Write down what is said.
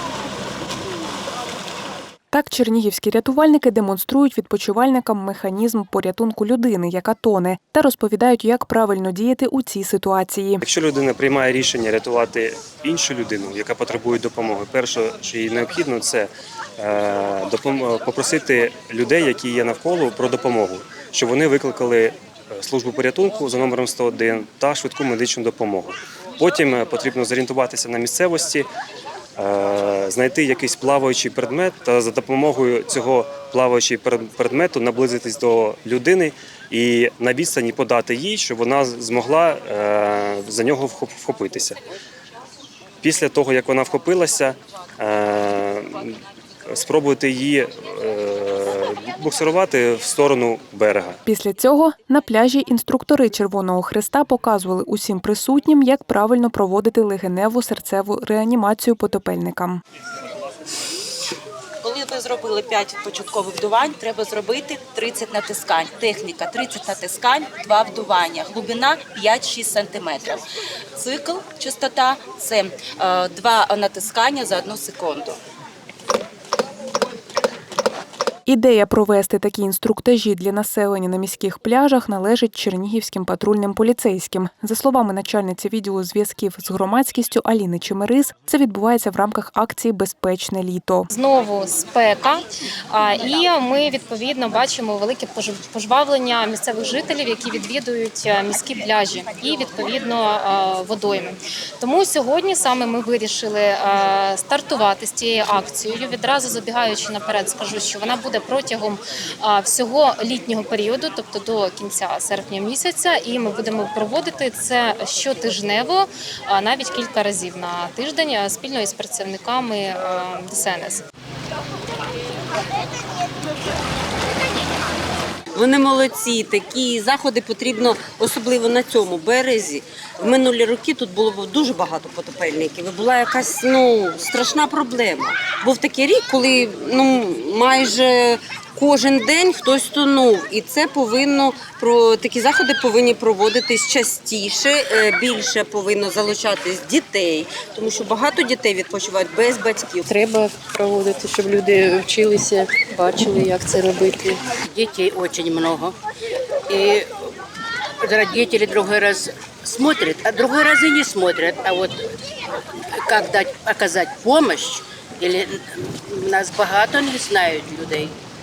Так чернігівські рятувальники демонструють відпочивальникам механізм порятунку людини, яка тоне, та розповідають, як правильно діяти у цій ситуації. Якщо людина приймає рішення рятувати іншу людину, яка потребує допомоги, перше, що їй необхідно, це е, допом- попросити людей, які є навколо, про допомогу, щоб вони викликали службу порятунку за номером 101 та швидку медичну допомогу. Потім е, потрібно зорієнтуватися на місцевості, е, знайти якийсь плаваючий предмет та за допомогою цього плаваючого пред- предмету наблизитись до людини і на відстані подати їй, щоб вона змогла е, за нього вхопитися. Після того, як вона вхопилася, е, спробуйте її е, буксирувати в сторону берега. Після цього на пляжі інструктори Червоного Христа показували усім присутнім, як правильно проводити легеневу серцеву реанімацію потопельникам. Коли ви зробили 5 початкових вдувань, треба зробити 30 натискань. Техніка 30 натискань, 2 вдування. Глибина 5-6 см. Цикл, частота це 2 натискання за 1 секунду. Ідея провести такі інструктажі для населення на міських пляжах належить чернігівським патрульним поліцейським. За словами начальниці відділу зв'язків з громадськістю Аліни Чемерис, це відбувається в рамках акції Безпечне літо. Знову спека, і ми відповідно бачимо велике пож- пожвавлення місцевих жителів, які відвідують е, міські пляжі і відповідно е, водойми. Тому сьогодні саме ми вирішили е, стартувати з цією акцією. Відразу забігаючи наперед, скажу, що вона буде протягом е, всього літнього періоду, тобто до кінця серпня місяця, і ми будемо проводити це щотижнево, навіть кілька разів на тиждень спільно із працівниками ДСНС. Вони молодці. Такі заходи потрібно, особливо на цьому березі. В минулі роки тут було дуже багато потопельників. Була якась ну страшна проблема. Був такий рік, коли ну майже кожен день хтось тонув, і це повинно про такі заходи повинні проводитись частіше. е, Більше повинно залучатись дітей, тому що багато дітей відпочивають без батьків. Треба проводити, щоб люди вчилися, бачили, як це робити. Детей очень много. И родители другой раз смотрят, а другой раз и не смотрят. А вот как дать, оказать помощь, или нас багато не знають людей.